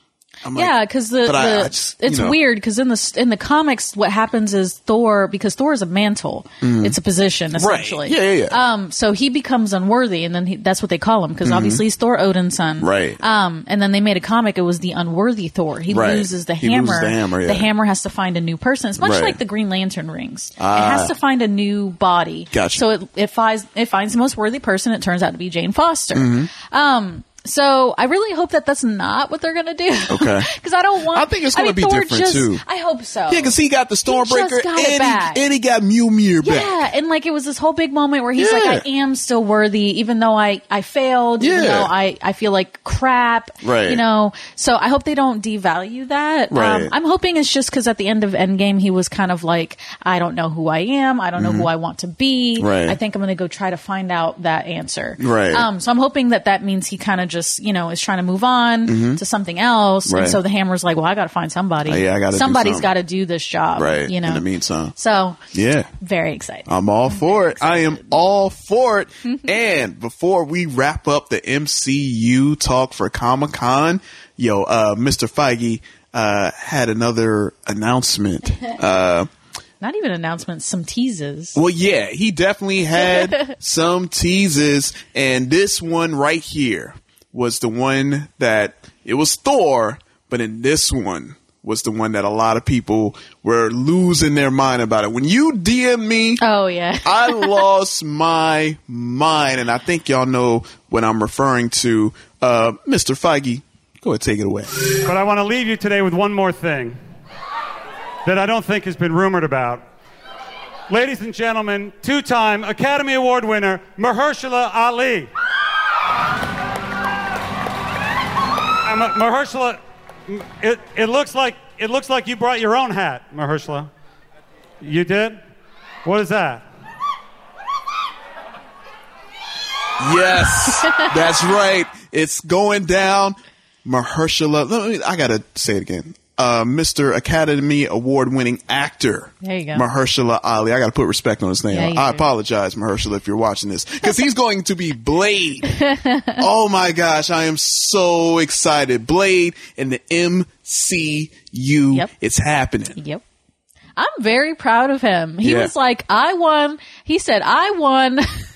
I'm like, yeah, because the, but the I- I just, you it's know. weird because in the s- in the comics, what happens is Thor because Thor is a mantle, it's a position essentially. Mm-hmm. Yeah, yeah, yeah. Mm-hmm. Um, so he becomes unworthy, and then he, that's what they call him because obviously he's Thor Odin's son, Right. Um, and then they made a comic; it was the unworthy Thor. He Right. loses the He hammer. loses the hammer, yeah. has to find a new person. It's much Right. Ah. like the Green Lantern rings; it has to find a new body. Gotcha. So it it finds it finds the most worthy person. It turns out to be Jane Foster. Mm-hmm. Um. So I really hope that that's not what they're gonna do. Okay. Because I don't want. I think it's gonna mean, be Thor different, just- too. I hope so. Yeah, because he got the Stormbreaker got it and back. he, and he got Mjolnir back. Yeah, and like it was this whole big moment where he's Yeah. like, "I am still worthy, even though I I failed. Even Yeah. though I I feel like crap. Right. You know. So I hope they don't devalue that. Um, Right. I'm hoping it's just because at the end of Endgame he was kind of like, I don't know who I am. I don't know who I want to be. Mm-hmm. Right. I think I'm going to go try to find out that answer. Right. Um. So I'm hoping that that means he kind of just you know is trying to move on to something else. Mm-hmm. Right. And so the hammer's like, well, I got to find somebody. Oh, yeah, I gotta do Somebody's something. got to do this job. Right. You know. In the meantime. So Yeah. very excited. I'm all for it. I am all for it. and before we wrap up the MCU talk for Comic Con, yo, uh, Mr. Feige uh, had another announcement. Uh, Not even announcements, some teases. well, yeah, he definitely had some teases, and this one right here was the one that it was Thor, but in this one was the one that a lot of people were losing their mind about it. When you DM me, Oh yeah. I lost my mind, and I think y'all know what I'm referring to. Uh, Mr. Feige, go ahead, take it away. But I want to leave you today with one more thing that I don't think has been rumored about. Ladies and gentlemen, two time Academy Award winner Mahershala Ali. Uh, Ma- Mahershala, m- it, it, looks like, it looks like you brought your own hat, Mahershala. You did? What is that? Yes, that's right. It's going down. Mahershala, let me, I gotta say it again. Uh, Mr. Academy Award winning actor. There you go. Mahershala Ali. I gotta put respect on his name. Yeah, you I do. apologize, Mahershala, if you're watching this. Cause he's going to be Blade. oh my gosh, I am so excited. Blade and the MCU. Yep. It's happening. yep. I'm very proud of him. He Yeah. was like, I won. He said, I won